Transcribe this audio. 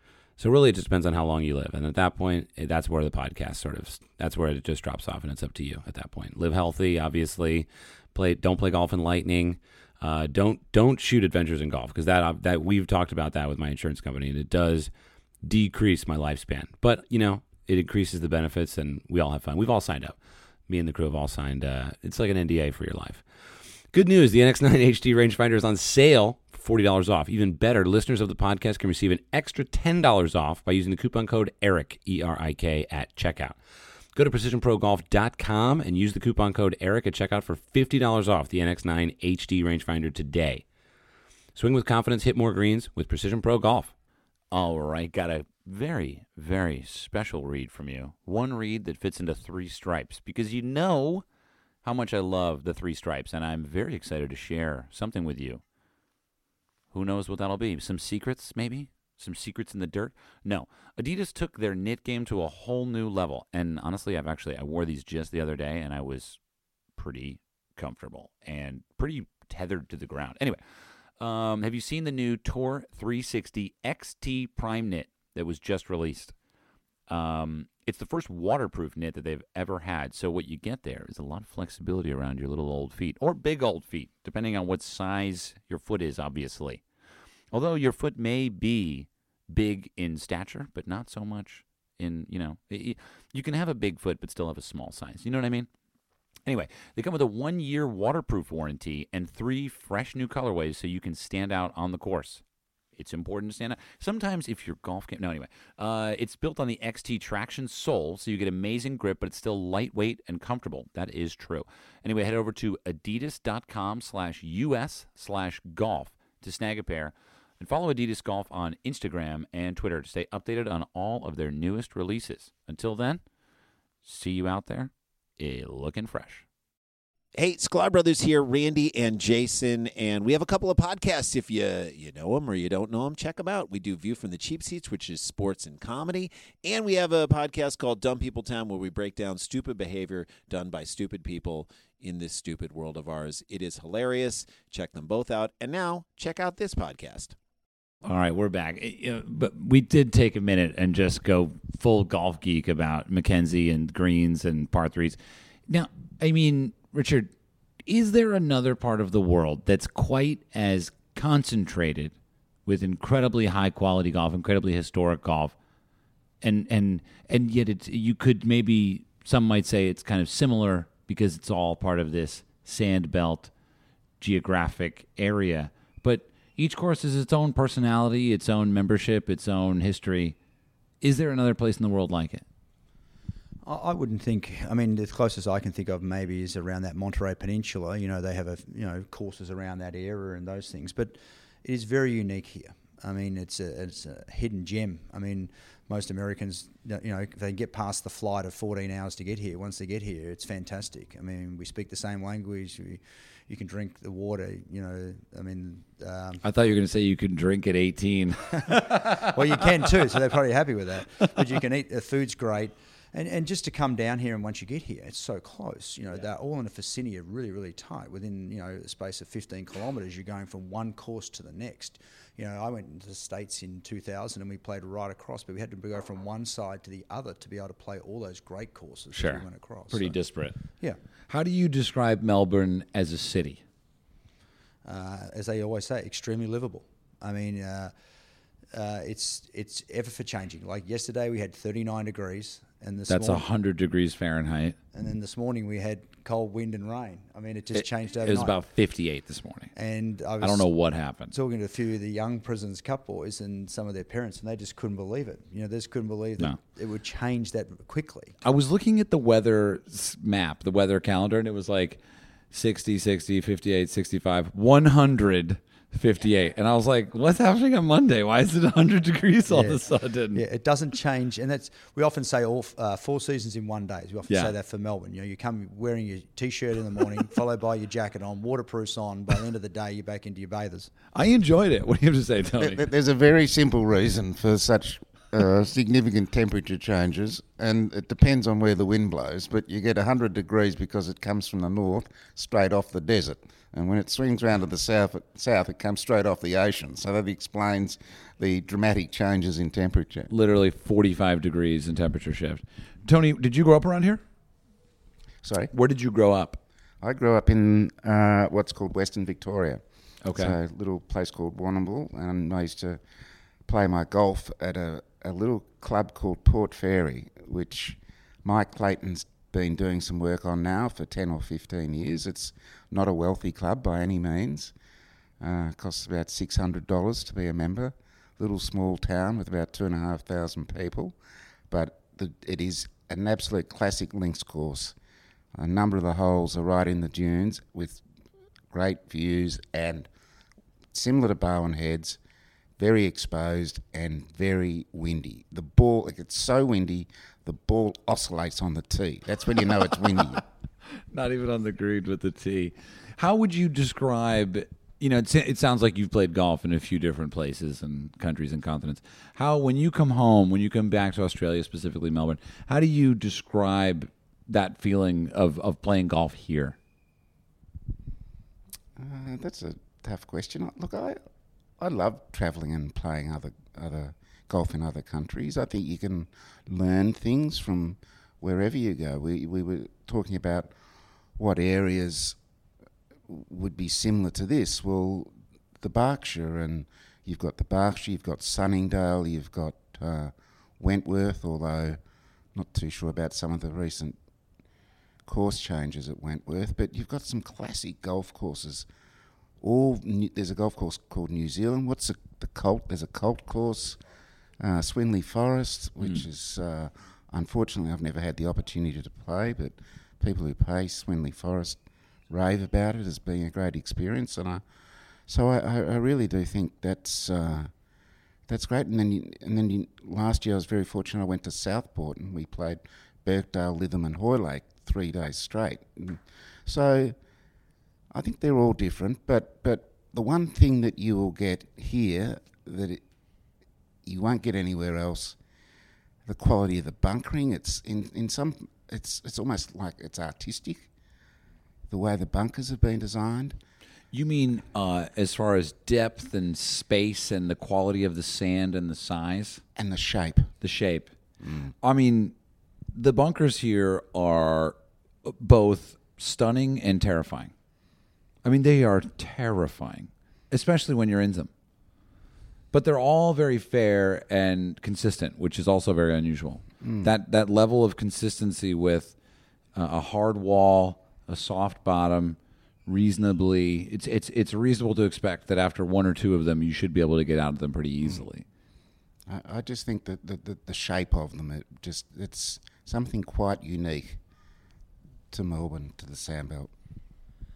So really, it just depends on how long you live, and at that point, eh, that's where the podcast sort of that's where it just drops off, and it's up to you at that point. Live healthy, obviously. Play don't play golf in lightning. Uh, don't don't shoot adventures in golf because that that we've talked about that with my insurance company, and it does decrease my lifespan. But you know, it increases the benefits, and we all have fun. We've all signed up. Me and the crew have all signed. Uh, it's like an NDA for your life. Good news: the NX9 HD rangefinder is on sale for $40 off. Even better, listeners of the podcast can receive an extra $10 off by using the coupon code ERIK E R I K, at checkout. Go to precisionprogolf.com and use the coupon code ERIK at checkout for $50 off the NX9 HD rangefinder today. Swing with confidence, hit more greens with Precision Pro Golf. All right, got a very, very special read from you. One read that fits into three stripes because you know how much I love the three stripes, and I'm very excited to share something with you. Who knows what that'll be? Some secrets, maybe? Some secrets in the dirt? No. Adidas took their knit game to a whole new level. And honestly, I've actually I wore these just the other day and I was pretty comfortable and pretty tethered to the ground. Anyway, um, have you seen the new Tour 360 XT Primeknit that was just released? Um, it's the first waterproof knit that they've ever had. So what you get there is a lot of flexibility around your little old feet or big old feet, depending on what size your foot is, obviously. Although your foot may be big in stature, but not so much in, you know, you can have a big foot but still have a small size. You know what I mean? Anyway, they come with a one year waterproof warranty and three fresh new colorways so you can stand out on the course. It's important to stand out. Sometimes, if your golf game, no, anyway, uh, it's built on the XT traction sole, so you get amazing grip, but it's still lightweight and comfortable. That is true. Anyway, head over to adidas.com slash us slash golf to snag a pair. And follow Adidas Golf on Instagram and Twitter to stay updated on all of their newest releases. Until then, see you out there eh, looking fresh. Hey, Sklar Brothers here, Randy and Jason, and we have a couple of podcasts. If you you know them or you don't know them, check them out. We do View from the Cheap Seats, which is sports and comedy, and we have a podcast called Dumb People Town, where we break down stupid behavior done by stupid people in this stupid world of ours. It is hilarious. Check them both out, and now check out this podcast. All right, we're back. Eh, but we did take a minute and just go full golf geek about Mackenzie and greens and par threes. Now, I mean Richard, is there another part of the world that's quite as concentrated with incredibly high quality golf, incredibly historic golf, and and and yet it's you could maybe some might say it's kind of similar because it's all part of this sand belt geographic area, but each course is its own personality, its own membership, its own history. Is there another place in the world like it? I wouldn't think. I mean, the closest I can think of maybe is around that Monterey Peninsula. You know, they have a you know courses around that area and those things, but it is very unique here. I mean, it's a it's a hidden gem. I mean, most Americans, you know, if they get past the flight of 14 hours to get here, once they get here, it's fantastic. I mean, we speak the same language. We, you can drink the water. You know, I mean. Um, I thought you were going to say you can drink at 18. well, you can too, so they're probably happy with that. But you can eat. The food's great. And, and just to come down here and once you get here, it's so close. You know, yeah. they're all in a vicinity of really, really tight. Within, you know, a space of 15 kilometres, you're going from one course to the next. You know, I went into the States in 2000 and we played right across, but we had to go from one side to the other to be able to play all those great courses sure. we went across. Pretty so, disparate. Yeah. How do you describe Melbourne as a city? Uh, as they always say, extremely livable. I mean, uh, uh, it's it's ever for changing. Like yesterday, we had 39 degrees, And this That's morning, hundred degrees Fahrenheit. and then this morning we had cold wind and rain. I mean, it just It- changed overnight. It was about fifty-eight this morning. and I, was I don't know what happened. talking to a few of the young Presidents Cup boys and some of their parents, and they just couldn't believe it. You know, they just couldn't believe that No. it would change that quickly. I was looking at the weather map, the weather calendar, and it was like 60, 60, 58, 65, 100, 58. And I was like, what's happening on Monday? Why is it 100 degrees all of a sudden? Yeah, it doesn't change, and that's we often say all uh, four seasons in one day. We often Yeah. say that for Melbourne. You know, you come wearing your t-shirt in the morning, followed by your jacket on, waterproofs on. By the end of the day, you're back into your bathers. I enjoyed it. What do you have to say, Tony? There's a very simple reason for such uh, significant temperature changes, and it depends on where the wind blows. But you get 100 degrees because it comes from the north, straight off the desert, and when it swings round to the south, it, south it comes straight off the ocean. So that explains the dramatic changes in temperature. Literally 45 degrees in temperature shift. Tony, did you grow up around here? Sorry, Where did you grow up? I grew up in uh, what's called Western Victoria. Okay. It's a little place called Warrnambool, and I used to play my golf at a, a little club called Port Fairy, which Mike Clayton's been doing some work on now for 10 or 15 years. It's not a wealthy club by any means. Uh, costs about $600 to be a member. Little small town with about 2,500 people, but the, it is an absolute classic links course. A number of the holes are right in the dunes with great views and similar to Barwon Heads, very exposed and very windy. The ball, it gets so windy, the ball oscillates on the tee. That's when you know it's windy. Not even on the green with the tee. How would you describe? You know, it, it sounds like you've played golf in a few different places and countries and continents. How, when you come home, when you come back to Australia, specifically Melbourne, how do you describe that feeling of, of playing golf here? Uh, that's a tough question. Look, I I love travelling and playing other other golf in other countries. I think you can learn things from wherever you go. We we were talking about what areas would be similar to this. Well, the Berkshire, and you've got the Berkshire, you've got Sunningdale, you've got uh, Wentworth, although not too sure about some of the recent course changes at Wentworth, but you've got some classic golf courses. All new, there's a golf course called New Zealand. What's the, the cult? There's a cult course, uh, Swinley Forest, which is uh, unfortunately I've never had the opportunity to play, but people who play Swinley Forest rave about it as being a great experience, and I so I, I, really do think that's uh, that's great. And then you, and then you, last year I was very fortunate. I went to Southport and we played Birkdale, Lytham, and Hoylake three days straight. And so I think they're all different, but but the one thing that you will get here that it, you won't get anywhere else, the quality of the bunkering. It's in in some it's it's almost like it's artistic. The way the bunkers have been designed. You mean uh, as far as depth and space and the quality of the sand and the size? and the shape. the shape. I mean, the bunkers here are both stunning and terrifying. I mean, they are terrifying, especially when you're in them. But they're all very fair and consistent, which is also very unusual. That that level of consistency with uh, a hard wall, a soft bottom, reasonably it's it's it's reasonable to expect that after one or two of them, you should be able to get out of them pretty easily. I, I just think that the, the, the shape of them, it just it's something quite unique to Melbourne, to the Sandbelt.